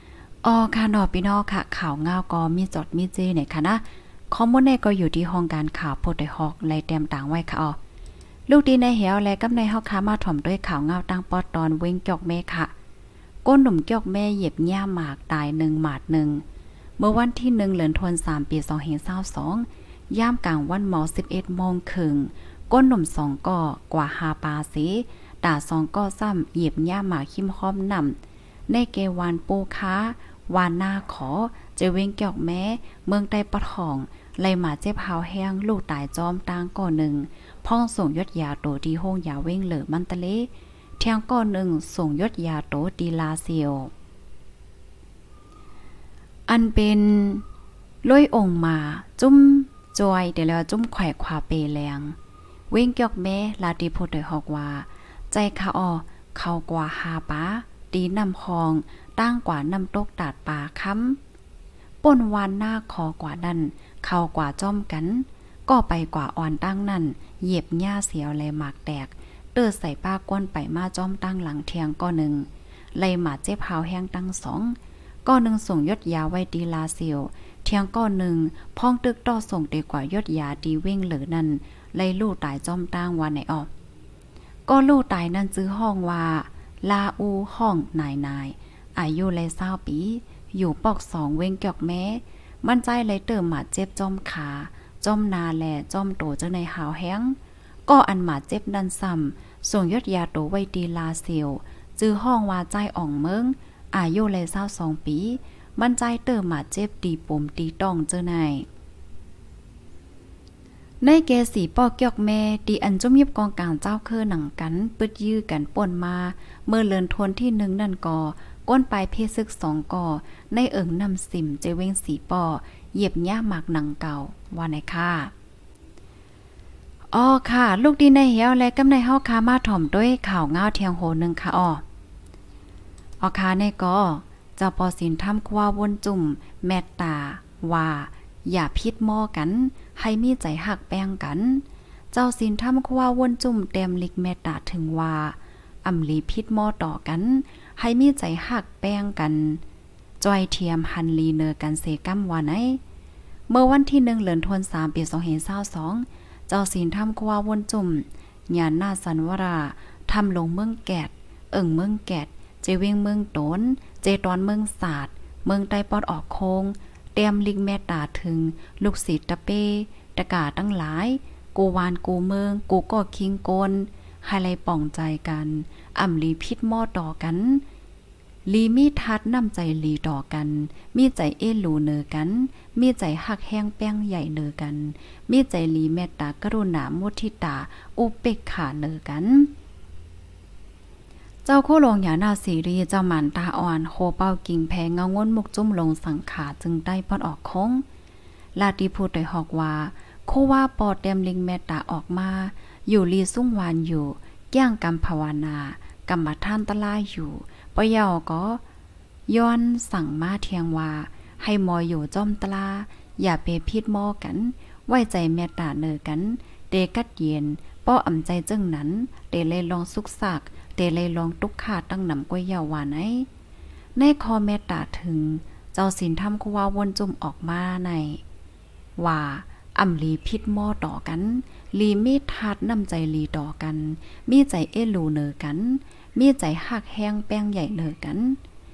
ออค่ะนอพี่นอค่ะ ข่าวง่าวก็มีจดมีเจเนี่ยค่ะนะข้อมูลในก็อยู่ที่ห้องการข่าวโพดไดฮอกไลเต็มต่างไว้ค่ะออลูกดีในเหวและกำในเฮาค้ามาถ่อมด้วยข่าวง่าวตั้งปอตอนเว้งจอกเมค่ะ ก้นหนุ่มเกี่ยวแม่เหยียบย่าหมากตายหนึ่งหมาดหนึ่ง เมื่อวันที่หนึ่งเหลือนทวนสามปีสองเห็นเศร้าสอง ย่ามกลางวันหมอสิบเอ็ดโมงครึ่งก้นหนุ่มสองก่อกว่าหาปาสีด่าสองก่อซ้ำเหยียบย่าหมากคิมค้อมนำในเกวานปูค้าวานนาขอเจเว้งเกี่ยวแม้เมืองใต้ปะทองไลหมาเจ็บหาวแห้งลูกตายจอมตางก่อหนึ่งพ่องส่งยศยาโตดีห้องยาเว้งเหลือมันตะเลเทียงก้อนหนึ่งส่งยศยาโตดีลาเซียวอันเป็นลุยองมาจุ้ม จอยเดี๋ยวแล้วจุ้มแขวกขวาเปแรงเว้งเกียกแม่ลาดีพูดโดยฮอกว่า ใจขาออเขากว่าหาป้าดีนำคองตั้งกว่านำตกตาดป่าค้ำป่นวานหน้าคอกว่านั่นเขากว่าจ้อมกัน ก็ไปกว่าอ่อนตั้งนั่นเหยียบหญ้าเสียวแลยหมากแตกเติดใส่ป้าก้นไปมาจ้อมตั้งหลังเทียงก้อหนึ่งไล่หมาเจ็บหาวแห้งตั้งสองก้อหนึ่งส่งยศยาไว้ดีลาเซียว เทียงก้อนหนึ่งพ้องตึกต่อส่งเดีกว่ายศยาดีเว้งเหลือนั่นไล่ลู่ตายจอมตั้งวันไหนออกก็ลู่ตายนั่นซื้อห้องว่า ลาอูห้องนายนายอายุเลยเศร้าปี อยู่ปอกสองเว้งเกียกแม้มั่นใจเลยเติมหมาเจ็บจอมขาจอมนาแลจอมโตจังในหาวแห้งก็อันหมาเจ็บนันซ้ำส่งยศยาโตไว้ดีลาเซียวจื้อห้องว่าใจอ่องเมืองอายุเลยเศร้าสองปี มันใจเติมหมาเจ็บตีปมตีต้องเจอในในเกสีปอกเกียกแม่ตีอันจมยิบกองกลางเจ้าเคอหนังกัน ปึดยื้อกันป่นมา เมื่อเลือนทนที่หนึ่งนั่นก่อ ก้นปลายเพศึกสองก่อ ในเอิงนำสิมเจเวงสีปอเหยียบหญ้าหมากหนังเก่าว่าไหนค่ะอ๋อค่ะ ลูกดีในเหี่ยวและกำในเฮาคามาถ่อมด้วยข่าวง้าวเทียงโหนึงค่ะอ๋ออ๋อค่ะในก็เจ้าปอสินทำควาวนจุ่ม แมตตา ว่า อย่าพิษหม้อกัน ให้มีใจหักแป้งกัน เจ้าสินทำควาวนจุ่มเต็มลิกแมตตาถึงว่าอำลีพิษหม้อต่อกัน ให้มีใจหักแป้งกันจอยเทียมหันลีเนอกันเซกัมวานไอเมื่อวันที่หนึ่งเหลือนทวนสามปีสองเห็นเศร้าสอง เจ้าศีลทำควาวนจุ่มญาณนาสันวราทำลงเมืองแกด เอิ่งเมืองแกด เจเวงเมืองโตนเจตอนเมืองศาสตร์ เมืองใต้ปอดออกโคงเตรียมลิงแม่ตาถึง ลูกศิษย์ตะเป้ ตะกาตั้งหลาย กูวานกูเมือง กูก็คิงโกนไฮไลป่องใจกัน อ่ำลีพิษหม้อต่อกันลีมีทัดน้ำใจลีต่อกัน มีใจเอลูเนอกัน มีใจหักแห้งแป้งใหญ่เนอกัน มีใจลีแม่ตากรุณามุทิตา อุเปกขาเนอกัน เจ้าโคลงหยานาสีรีเจ้าหมันตาอ่อนโคเป้ากิ่งแพงเงางนมุกจุ่มลงสังขาจึงได้ปอดออกคงลาดีพูดโดยหอกว่าโคว่าปอดเต็มลิงแม่ตาออกมา อยู่ลีสุ่งวานอยู่แก้งกรรมภาวนากรรมท่านตะลาอยู่ปะยอก็ย้อนสั่งมาเทียงว่า ให้มออยู่จอมตลา อย่าเปพิดมอกัน ไว้ใจแม่ตาเนอกันเดกัดเย็นป้ออ่ำใจจึงนั้นเดเลยลองสุกสัก เตเลยลองตุกขาตั้งนำกวยยาววานไอในคอแม่ตาถึง เจ้าสินทำคุว่าวนจุ่มออกมาใน ว่าอ่ำลีพิษหม้อต่อกัน ลีมีทัดนำใจลีต่อกัน มีใจเอลูเนอกัน มีใจหักแห้งแป้งใหญ่เนอกัน